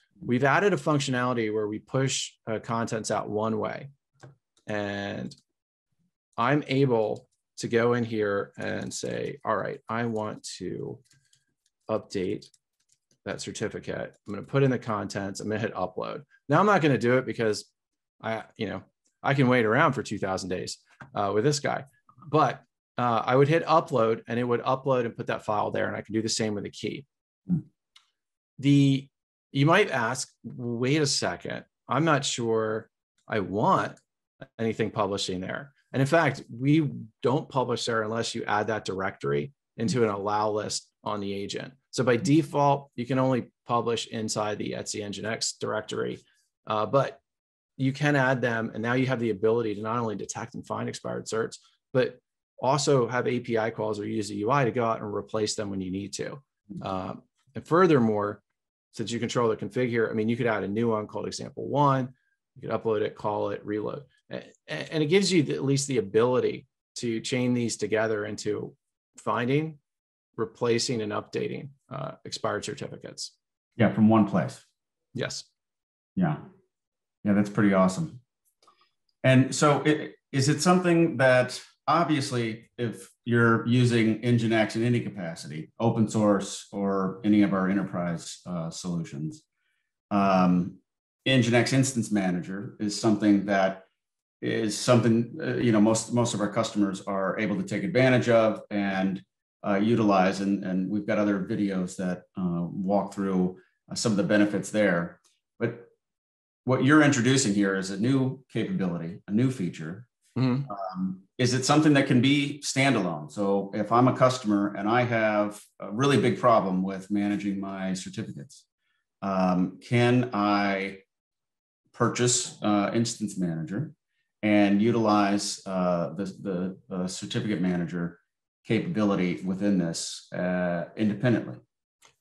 We've added a functionality where we push uh, contents out one way. And I'm able to go in here and say, all right, I want to update that certificate. I'm going to put in the contents. I'm going to hit upload. Now I'm not going to do it because I, you know, I can wait around for 2000 days uh, with this guy, but uh, I would hit upload and it would upload and put that file there. And I can do the same with the key. The, you might ask, wait a second, I'm not sure I want anything publishing there. And in fact, we don't publish there unless you add that directory into an allow list on the agent. So by default, you can only publish inside the etc Nginx directory, uh, but you can add them. And now you have the ability to not only detect and find expired certs, but also have API calls or use the UI to go out and replace them when you need to. Um, and furthermore, since you control the config here, I mean, you could add a new one called example one, you could upload it, call it, reload. And it gives you the, at least the ability to chain these together into finding, replacing, and updating uh, expired certificates. Yeah, from one place. Yes. Yeah. Yeah, that's pretty awesome. And so, it, is it something that obviously, if you're using Nginx in any capacity, open source or any of our enterprise uh, solutions, um, Nginx Instance Manager is something that is something uh, you know most most of our customers are able to take advantage of and uh, utilize and, and we've got other videos that uh, walk through uh, some of the benefits there. But what you're introducing here is a new capability a new feature. Mm-hmm. um, is it something that can be standalone? So if i'm a customer and i have a really big problem with managing my certificates um, can i purchase uh, instance manager and utilize uh, the, the certificate manager capability within this uh, independently.